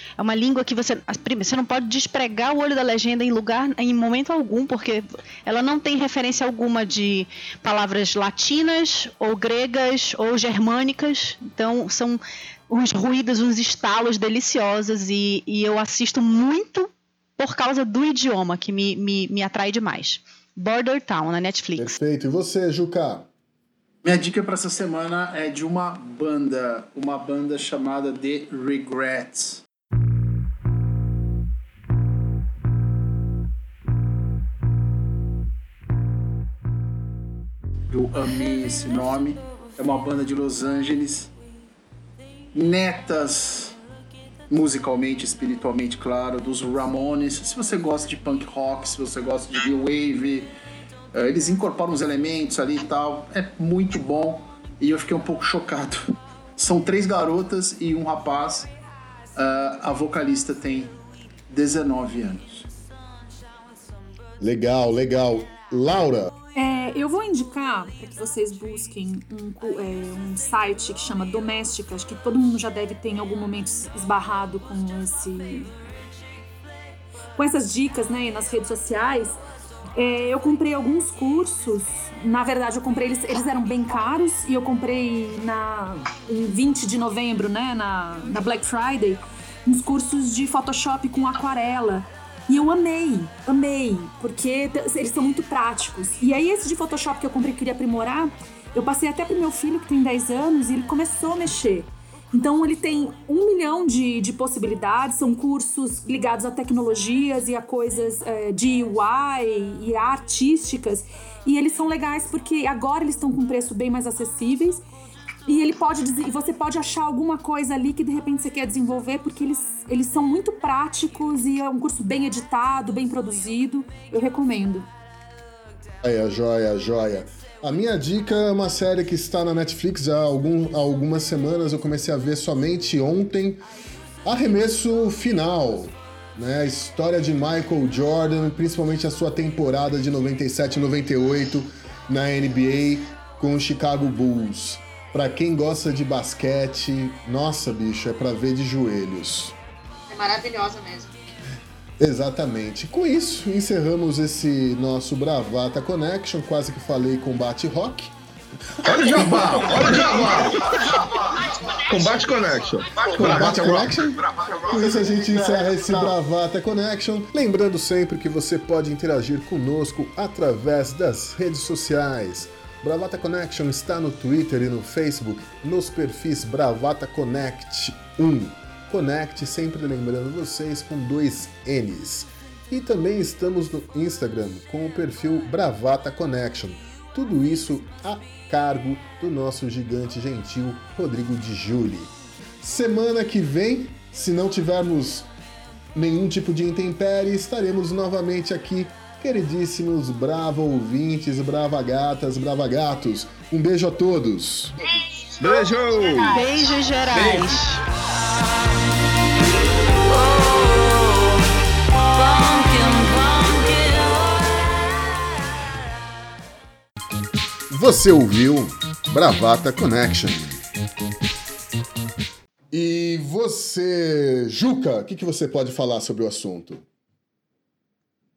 É uma língua que você, você não pode despregar o olho da legenda em lugar, em momento algum, porque ela não tem referência alguma de palavras latinas ou gregas ou germânicas. Então são uns ruídos, uns estalos deliciosos e, e eu assisto muito por causa do idioma que me, me, me atrai demais. Border Town na Netflix. Perfeito. E você, Juca? Minha dica para essa semana é de uma banda, uma banda chamada The Regrets. Eu amei esse nome. É uma banda de Los Angeles. Netas, musicalmente, espiritualmente, claro, dos Ramones. Se você gosta de punk rock, se você gosta de new wave, eh, eles incorporam os elementos ali e tal. É muito bom. E eu fiquei um pouco chocado. São três garotas e um rapaz. Uh, a vocalista tem 19 anos. Legal, legal. Laura. É, eu vou indicar para que vocês busquem um, é, um, site que chama Doméstica. Acho que todo mundo já deve ter em algum momento esbarrado com esse, com essas dicas, né, nas redes sociais. É, eu comprei alguns cursos. Na verdade, eu comprei eles, eles eram bem caros e eu comprei na em 20 de novembro, né, na, na Black Friday, uns cursos de Photoshop com aquarela. E eu amei, amei, porque eles são muito práticos. E aí, esse de Photoshop que eu comprei e queria aprimorar, eu passei até pro meu filho, que tem 10 anos, e ele começou a mexer. Então, ele tem um milhão de, de possibilidades, são cursos ligados a tecnologias e a coisas é, de UI e artísticas. E eles são legais porque agora eles estão com preço bem mais acessíveis e ele pode e você pode achar alguma coisa ali que de repente você quer desenvolver, porque eles, eles são muito práticos e é um curso bem editado, bem produzido. Eu recomendo. Joia, joia, joia. A minha dica é uma série que está na Netflix há, algum, há algumas semanas. Eu comecei a ver somente ontem. Arremesso final. Né? A história de Michael Jordan, principalmente a sua temporada de 97 98 na NBA com o Chicago Bulls. Para quem gosta de basquete, nossa, bicho, é para ver de joelhos. É maravilhosa mesmo. Exatamente. Com isso, encerramos esse nosso Bravata Connection. Quase que falei combate rock. Olha o jabá! Olha o jabá! Combate Connection. Combate Connection. Com isso a gente encerra esse Bravata Connection. Lembrando sempre que você pode interagir conosco através das redes sociais. Bravata Connection está no Twitter e no Facebook, nos perfis Bravata Connect 1. Connect, sempre lembrando vocês, com dois N's. E também estamos no Instagram com o perfil Bravata Connection. Tudo isso a cargo do nosso gigante gentil Rodrigo de Júli. Semana que vem, se não tivermos nenhum tipo de intempérie, estaremos novamente aqui queridíssimos bravo ouvintes, brava gatas, brava gatos. Um beijo a todos. Beijo. Beijo! Beijos gerais. Você ouviu Bravata Connection. E você, Juca, o que, que você pode falar sobre o assunto?